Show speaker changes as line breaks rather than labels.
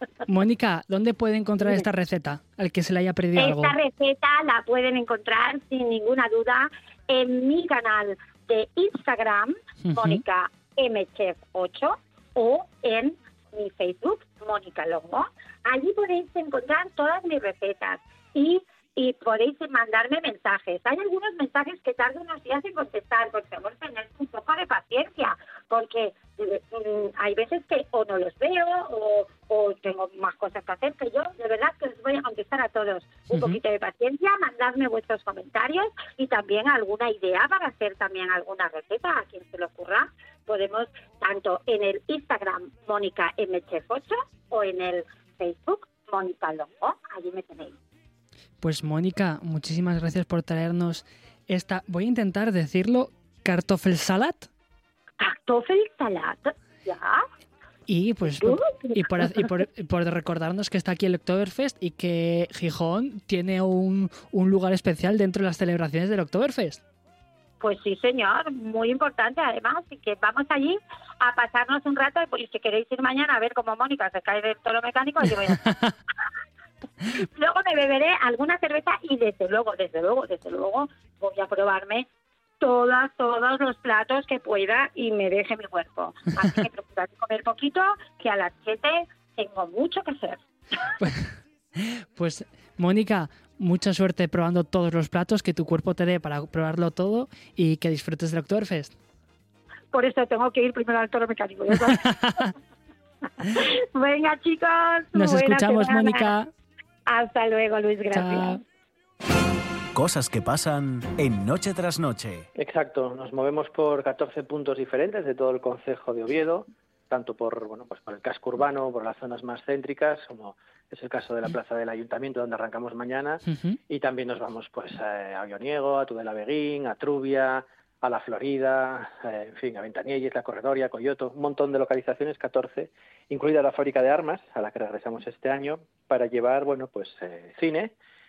Mónica, ¿dónde puede encontrar esta receta? Al que se le haya perdido
esta
algo.
Esta receta la pueden encontrar sin ninguna duda en mi canal de Instagram, Mónica MChef 8, o en mi Facebook, Mónica Longo. Allí podéis encontrar todas mis recetas y y podéis mandarme mensajes. Hay algunos mensajes que tardan unos días en contestar, por favor, tened un poco de paciencia, porque mm, hay veces que o no los veo o, tengo más cosas que hacer que yo. De verdad que os voy a contestar a todos. Un poquito de paciencia, mandadme vuestros comentarios y también alguna idea para hacer también alguna receta a quien se lo ocurra. Podemos tanto en el Instagram Mónica MChef8 o en el Facebook Mónica Longo. Allí me tenéis.
Pues Mónica, muchísimas gracias por traernos esta, voy a intentar decirlo, Kartoffelsalat.
Kartoffelsalat, ya.
Y pues y por, recordarnos que está aquí el Oktoberfest y que Gijón tiene un, lugar especial dentro de las celebraciones del Oktoberfest.
Pues sí, señor, muy importante además, y que vamos allí a pasarnos un rato y si queréis ir mañana a ver cómo Mónica se cae del toro mecánico, allí voy a Luego me beberé alguna cerveza y desde luego, desde luego, desde luego voy a probarme todas, todos los platos que pueda y me deje mi cuerpo. Así que procurad comer poquito, que a las 7 tengo mucho que hacer.
Pues, Mónica, mucha suerte probando todos los platos que tu cuerpo te dé para probarlo todo y que disfrutes del Oktoberfest.
Por eso tengo que ir primero al toro mecánico. Venga, chicos.
Nos escuchamos, Mónica.
Hasta luego, Luis, gracias.
Cosas que pasan en Noche tras Noche.
Exacto, nos movemos por 14 puntos diferentes de todo el concejo de Oviedo, tanto por, bueno, pues por el casco urbano, por las zonas más céntricas, como es el caso de la plaza del ayuntamiento donde arrancamos mañana, y también nos vamos pues a Bioniego, a Tudela Beguín, a Trubia, a La Florida, eh, en fin, a Ventanielles, La Corredoria, Coyoto, un montón de localizaciones, 14, incluida la fábrica de armas, a la que regresamos este año, para llevar, bueno, pues eh, cine